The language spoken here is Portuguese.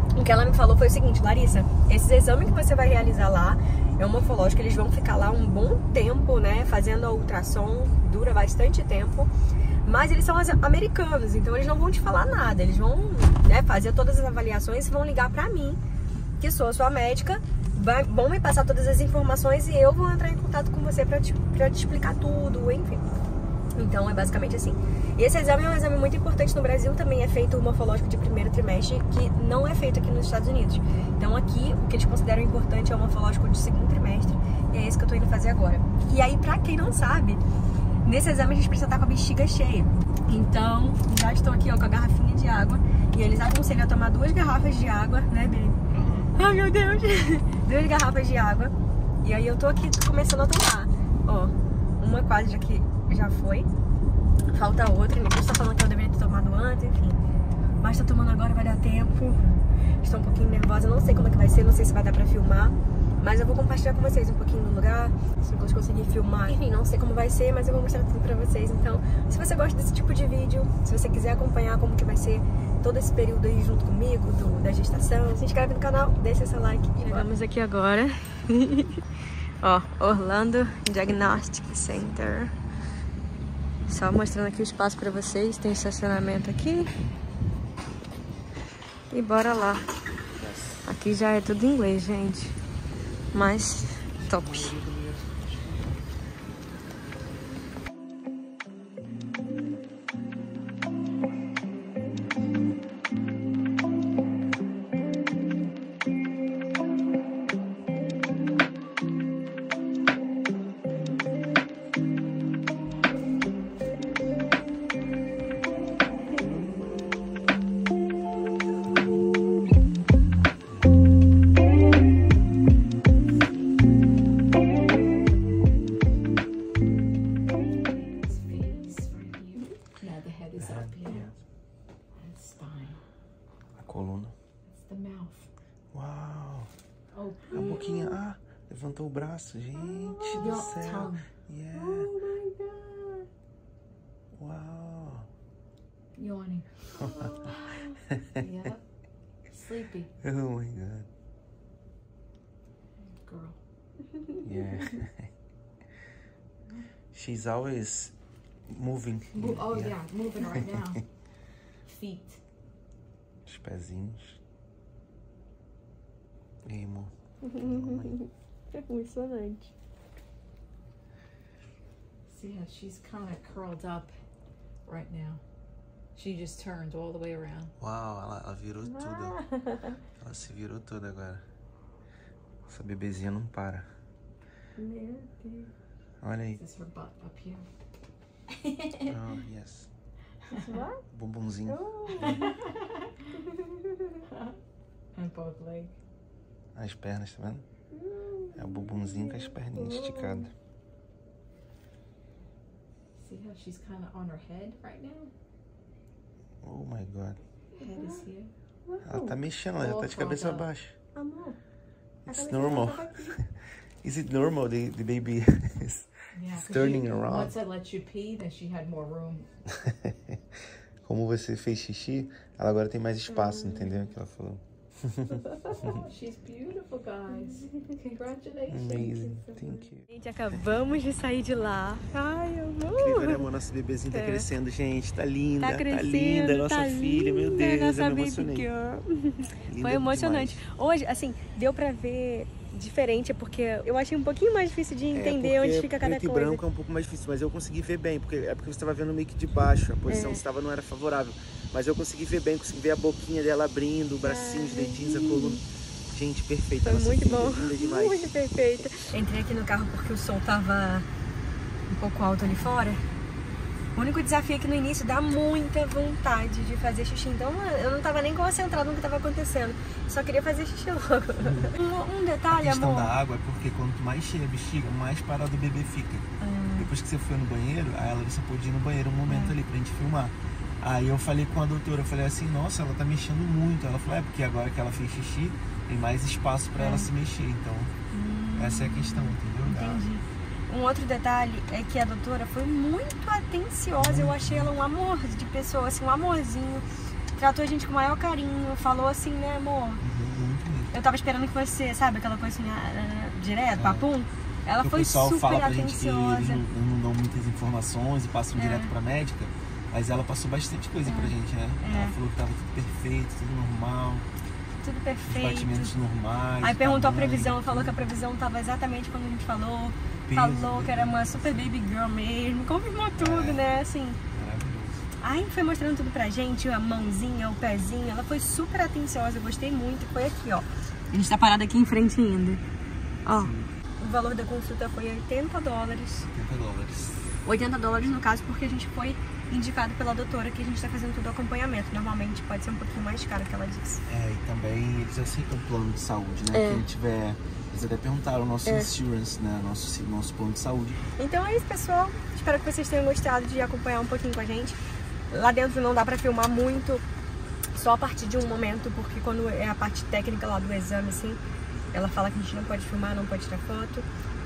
O que ela me falou foi o seguinte, Larissa, esses exames que você vai realizar lá é um morfológico, eles vão ficar lá um bom tempo, né, fazendo a ultrassom, dura bastante tempo, mas eles são americanos, então eles não vão te falar nada, eles vão né, fazer todas as avaliações e vão ligar pra mim, que sou a sua médica, vai, vão me passar todas as informações e eu vou entrar em contato com você pra te, pra te explicar tudo, enfim. Então é basicamente assim. E esse exame é um exame muito importante no Brasil, também é feito o morfológico de primeiro trimestre, que não é feito aqui nos Estados Unidos. Então aqui o que eles consideram importante é o morfológico de segundo trimestre, e é esse que eu tô indo fazer agora. E aí, pra quem não sabe, nesse exame a gente precisa estar com a bexiga cheia. Então, já estou aqui ó, com a garrafinha de água, e eles aconselham a tomar duas garrafas de água, né, baby? Ai meu Deus! duas garrafas de água. E aí eu tô aqui começando a tomar. Ó, uma quase já que já foi. Falta outra, ninguém tá falando que eu deveria ter tomado antes, enfim. Mas tô tomando agora, vai dar tempo. Estou um pouquinho nervosa, não sei como é que vai ser, não sei se vai dar pra filmar. Mas eu vou compartilhar com vocês um pouquinho do lugar, se eu conseguir filmar. Enfim, não sei como vai ser, mas eu vou mostrar tudo pra vocês. Então, se você gosta desse tipo de vídeo, se você quiser acompanhar como que vai ser todo esse período aí junto comigo, do, da gestação, se inscreve no canal, deixa seu like. Chegamos aqui agora. Ó, Orlando Diagnostic Center. Só mostrando aqui o espaço pra vocês. Tem estacionamento aqui. E bora lá. Aqui já é tudo em inglês, gente. Mas top. Coluna. It's the mouth. Uau! Oh, A boquinha. Ah, levantou o braço. Gente do céu. Yeah. Oh my god. Uau. Yawning. yep. Sleepy Oh my god. girl. Yeah. She's always moving. Mo- oh yeah, moving right now. Feet. Os pezinhos. E aí, amor? É emocionante. See how she's kind of curled up right now. She just turned all the way around. Uau, ela, ela virou tudo. Ela se virou toda agora. Essa bebezinha não para. Meu Deus. Olha aí. This is her butt up here. Oh, yes. What? Bumbumzinho. and both legs. As pernas, tá vendo? É o bumbumzinho com as perninhas esticadas. See how she's kind of on her head right now? Oh my god. Head is here. Ela tá mexendo, ela já tá de cabeça baixa. Amor. It's normal. aqui. Is it normal the, the baby is Yeah, turning you, around. Once I let you pee, then she had more room. Como você fez xixi, ela agora tem mais espaço, entendeu? Que ela falou. She's beautiful, guys. Congratulations. Amazing. Thank you. Gente, acabamos de sair de lá. Ai, Incrível, né, amor. Nosso bebezinho tá É. crescendo, gente. Tá linda, Tá tá, crescendo, linda. Nossa tá filha, meu linda, Deus, nossa eu me baby emocionei. Foi emocionante. demais. Hoje, assim, deu pra ver diferente, porque eu achei um pouquinho mais difícil de É, entender porque onde fica cada preto e coisa. branco é um pouco mais difícil, mas eu consegui ver bem, porque é porque você estava vendo meio que de baixo, a posição É. que estava não era favorável. Mas eu consegui ver bem, consegui ver a boquinha dela abrindo, o bracinho, os dedinhos, a coluna. Gente, perfeita. Foi nossa muito filha, bom. Linda demais. Muito perfeita. Entrei aqui no carro porque o som tava um pouco alto ali fora. O único desafio é que no início dá muita vontade de fazer xixi. Então eu não tava nem concentrada no que tava acontecendo. Só queria fazer xixi logo. Um, um detalhe, A questão amor. da água é porque quanto mais cheia a bexiga, mais parado o bebê fica. Hum. Depois que você foi no banheiro, aí ela disse pode ir no banheiro um momento É. ali pra gente filmar. Aí eu falei com a doutora, eu falei assim, nossa, ela tá mexendo muito. Ela falou, é porque agora que ela fez xixi, tem mais espaço pra É. ela se mexer. Então, essa é a questão, entendeu? Entendi. Um outro detalhe é que a doutora foi muito atenciosa. Eu achei ela um amor de pessoa, assim, um amorzinho. Tratou a gente com o maior carinho. Falou assim, né, amor? Eu tava esperando que você, sabe, aquela coisa assim, ah, direto, É. papum. Ela foi super fala pra gente que eles atenciosa. não, não dão muitas informações e passam É. direto pra médica. Mas ela passou bastante coisa pra gente, né? É. Ela falou que tava tudo perfeito, tudo normal, Tudo perfeito. batimentos normais. Aí perguntou a tamanho, previsão, falou que a previsão tava exatamente quando a gente falou. Peso, falou que era uma super baby girl mesmo. Confirmou tudo, É. né? Assim. Aí foi mostrando tudo pra gente, a mãozinha, o pezinho. Ela foi super atenciosa, eu gostei muito. Foi aqui, ó. A gente tá parado aqui em frente ainda. Ó. O valor da consulta foi 80 dólares. 70 dólares. 80 dólares no caso, porque a gente foi indicado pela doutora que a gente tá fazendo todo o acompanhamento. Normalmente pode ser um pouquinho mais caro, que ela disse. É, e também eles aceitam plano de saúde, né? É. Quem tiver. Eles até perguntaram o nosso É. insurance, né? Nosso, nosso plano de saúde. Então é isso, pessoal. Espero que vocês tenham gostado de acompanhar um pouquinho com a gente. Lá dentro não dá pra filmar muito, só a partir de um momento, porque quando é a parte técnica lá do exame, assim, ela fala que a gente não pode filmar, não pode tirar foto.